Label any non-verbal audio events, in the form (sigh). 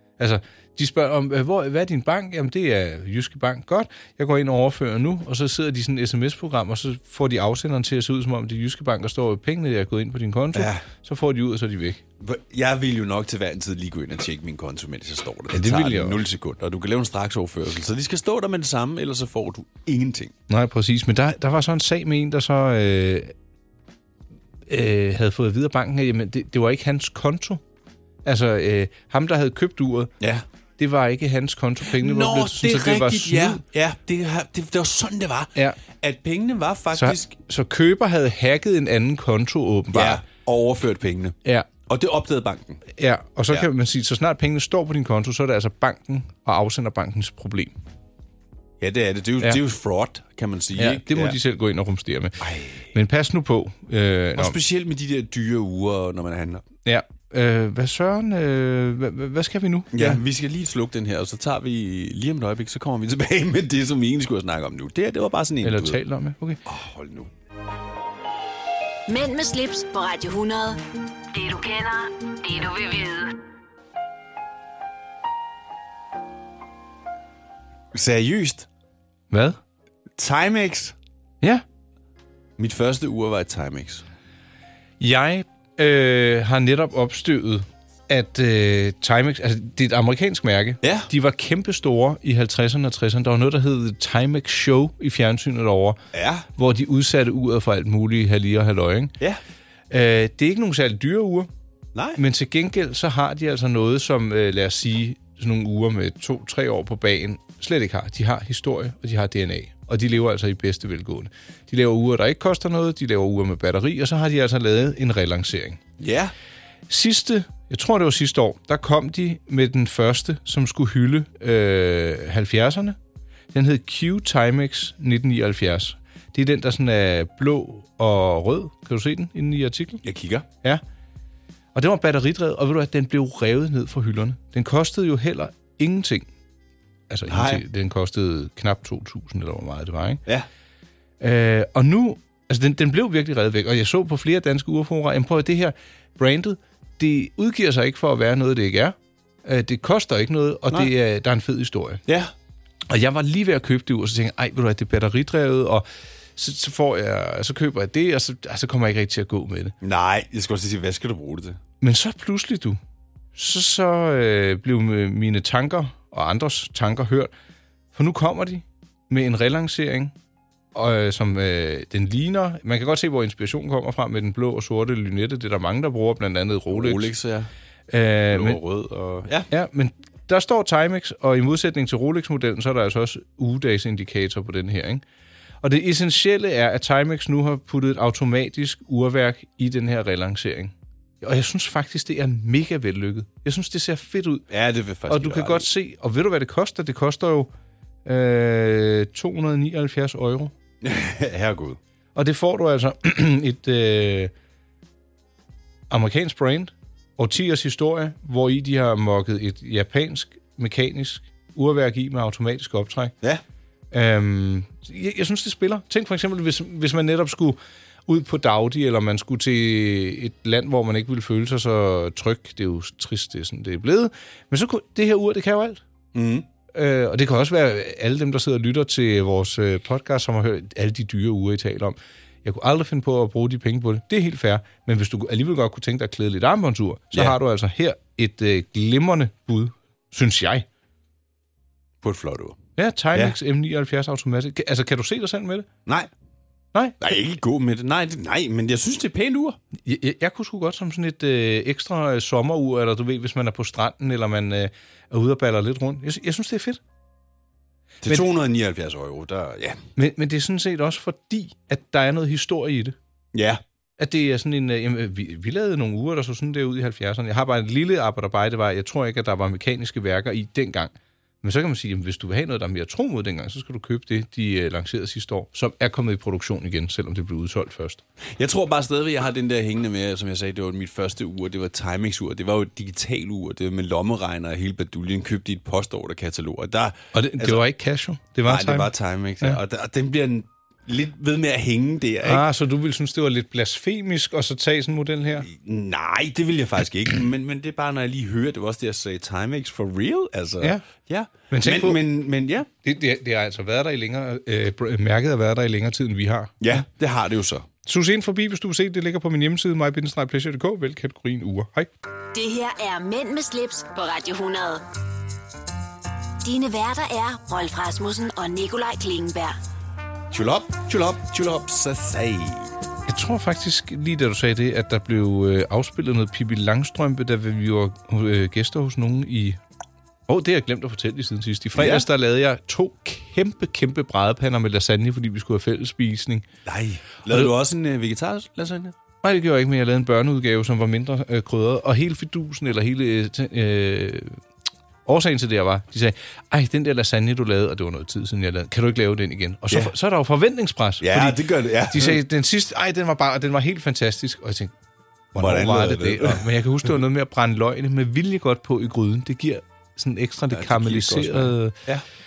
Altså, de spørger om, "Øh, hvor, hvad er din bank? Jamen, det er Jyske Bank. Godt, jeg går ind og overfører nu, og så sidder de i sådan et sms-program, og så får de afsenderen til at se ud, som om det er Jyske Bank, og står ved pengene, jeg er gået ind på din konto. Ja. Så får de ud, og så er de væk. Jeg vil jo nok til hver en tid lige gå ind og tjekke min konto, mens jeg står der. Ja, det vil jeg også. 0 sekunder, og du kan lave en straks overførsel. Så de skal stå der med det samme, ellers så får du ingenting. Nej, præcis. Men der, der var så en sag med en, der så øh, øh, havde fået videre banken, at jamen, det, det var ikke hans konto. Altså, øh, ham, der havde købt uret, ja. det var ikke hans konto. Pengene Nå, var blevet, det er så det var rigtigt, snyd. ja. ja det, har- det, det var sådan, det var. Ja. At pengene var faktisk... Så, så køber havde hacket en anden konto, åbenbart. Ja, og overført pengene. Ja. Og det opdagede banken. Ja, og så Ja. ja. kan man sige, så snart pengene står på din konto, så er det altså banken og afsenderbankens problem. Ja, det er det. Det er jo, Ja. ja. det er jo fraud, kan man sige. Ja, ikke? det må ja. ja. de selv gå ind og rumstere med. Ej. Men pas nu på. Øh, Og nå, specielt med de der dyre uger, når man handler. ja. øh, hvad søren, øh, hvad, hvad hvad skal vi nu? Ja, ja, vi skal lige slukke den her, og så tager vi lige om et øjeblik, så kommer vi (laughs) tilbage med det, som vi egentlig skulle snakke om nu. Det her, det var bare sådan en... Eller du ved. talt om, ja. Okay. Åh, oh, hold nu. Mænd med slips på Radio 100. Det du kender, det du vil vide. Seriøst? Hvad? Timex? Ja. Mit første ur var et Timex. Jeg øh, har netop opstøvet, at øh, Timex, altså det er et amerikansk mærke, ja. de var kæmpestore i 50'erne og 60'erne. Der var noget, der hed Timex Show i fjernsynet derovre, ja. hvor de udsatte uret for alt muligt, halvlige og halvøje. ikke? Ja. Øh, det er ikke nogen særlig dyre uger, Nej. men til gengæld så har de altså noget, som øh, lad os sige, sådan nogle uger med to-tre år på bagen slet ikke har. De har historie, og de har DNA, og de lever altså i bedste velgående. De laver uger, der ikke koster noget, de laver uger med batteri, og så har de altså lavet en relancering. Ja. Sidste, jeg tror det var sidste år, der kom de med den første, som skulle hylde øh, 70'erne. Den hed Q Timex 1979. Det er den, der sådan er blå og rød. Kan du se den inde i artiklen? Jeg kigger. Ja. Og den var batteridrevet, og ved du at den blev revet ned fra hylderne. Den kostede jo heller ingenting. Altså, Nej. ingenting. den kostede knap 2.000, eller hvor meget det var, ikke? Ja. Øh, og nu, altså den, den blev virkelig reddet væk, og jeg så på flere danske urfora, jamen prøv at det her brandet, det udgiver sig ikke for at være noget, det ikke er. Øh, det koster ikke noget, og Nej. det er, der er en fed historie. Ja. Og jeg var lige ved at købe det ur, så tænkte jeg, ej, ved du hvad, det er batteridrevet, og så, så, får jeg, så køber jeg det, og så, og så kommer jeg ikke rigtig til at gå med det. Nej, jeg skulle også lige sige, hvad skal du bruge det til? Men så pludselig, du, så, så øh, blev m- mine tanker og andres tanker hørt. For nu kommer de med en relancering, og, øh, som øh, den ligner. Man kan godt se, hvor inspirationen kommer fra med den blå og sorte lynette. Det er der mange, der bruger, blandt andet Rolex. Rolex, ja. Øh, Blå men- og rød og... Ja. ja, men der står Timex, og i modsætning til Rolex-modellen, så er der altså også ugedagsindikator på den her, ikke? Og det essentielle er, at Timex nu har puttet et automatisk urværk i den her relancering. Og jeg synes faktisk, det er mega vellykket. Jeg synes, det ser fedt ud. Ja, det vil faktisk Og du være kan godt se, og ved du, hvad det koster? Det koster jo øh, 279 euro. (laughs) Herregud. Og det får du altså (clears throat) et øh, amerikansk brand, årtiers historie, hvor i de har mokket et japansk mekanisk urværk i med automatisk optræk. Ja. Øhm, jeg, jeg synes, det spiller. Tænk for eksempel, hvis, hvis man netop skulle ud på Daudi, eller man skulle til et land, hvor man ikke ville føle sig så tryg. Det er jo trist, det er sådan, det er blevet. Men så kunne, det her ur, det kan jo alt. Mm. Øh, og det kan også være alle dem, der sidder og lytter til vores øh, podcast, som har hørt alle de dyre uger, I taler om. Jeg kunne aldrig finde på at bruge de penge på det. Det er helt fair. Men hvis du alligevel godt kunne tænke dig at klæde lidt armbåndsur, så Ja. ja. har du altså her et øh, glimrende bud, synes jeg. På et flot ur. Ja, Timex ja. M79 Automatic. Kan- Altså, kan du se dig selv med det? Nej. Nej? Nej, ikke god med Uh, det. Nej, det, nej, men jeg synes, det er pænt ur. Jeg, jeg, jeg kunne sgu godt som sådan et øh, ekstra øh, sommerur, eller du ved, hvis man er på stranden, eller man øh, er ude og baller lidt rundt. Jeg, sy- jeg synes, det er fedt. Til 279 euro, der... Ja. Men, men det er sådan set også fordi, at der er noget historie i det. Ja. At det er sådan en... Øh, jamen, øh, vi, vi lavede nogle uger, der så sådan der ud i 70'erne. Jeg har bare et lille arbejderbejde, var, jeg tror ikke, at der var mekaniske værker i dengang. Men så kan man sige, at hvis du vil have noget, der er mere tro mod dengang, så skal du købe det, de øh, lancerede sidste år, som er kommet i produktion igen, selvom det blev udsolgt først. Jeg tror bare stadigvæk, jeg har den der hængende med, som jeg sagde, det var mit første ur, det var timingsur, det var jo et digital ur, det var med lommeregner og hele baduljen, købte i et postorderkatalog, og der... Og det, altså, det var ikke Casio, det var nej, Time. det var Timex, ja. Ja. Og, der, og den bliver en- lidt ved med at hænge der, ikke? Ah, så du ville synes, det var lidt blasfemisk at så tage sådan en model her? Nej, det vil jeg faktisk ikke, (clears throat) men, men det er bare, når jeg lige hører, det var også det, jeg sagde, Timex for real, altså. Ja. ja. Men tænk men, på- men, men ja. Det, det, det har altså været der i længere... Øh, br- mærket har været der i længere tid, end vi har. ja, det har det jo så. Sus ind forbi, hvis du vil se. Det ligger på min hjemmeside, mybindestrejpleasure.dk. Vælg kategorien uger. Hej. Det her er Mænd med slips på Radio 100. Dine værter er Rolf Rasmussen og Nikolaj Klingenberg. Tjulop, tjulop, tjulop, så sag. Jeg tror faktisk, lige da du sagde det, at der blev øh, afspillet noget Pippi Langstrømpe, da vi var øh, gæster hos nogen i... Åh, oh, det har jeg glemt at fortælle lige siden sidst. I fredags, ja. der lavede jeg to kæmpe, kæmpe bradepander med lasagne, fordi vi skulle have fællesspisning. Nej. Lavede du også en øh, vegetarisk lasagne? Nej, det gjorde jeg ikke, men jeg lavede en børneudgave, som var mindre øh, krydret. Og hele fidusen, eller hele... Øh, t- øh, årsagen til det her var, de sagde, ej, den der lasagne, du lavede, og det var noget tid siden, jeg lavede, kan du ikke lave den igen? Og så, Ja. ja. så er der jo forventningspres. Ja, det gør det, ja. De sagde, den sidste, ej, den var, bare, den var helt fantastisk. Og jeg tænkte, hvornår Hvordan Hvordan var lavede det jeg det? det? Og, men jeg kan huske, det var noget med at brænde løgene med vilje godt på i gryden. Det giver sådan ekstra det giver ja, et godt karamelliserede... Ja.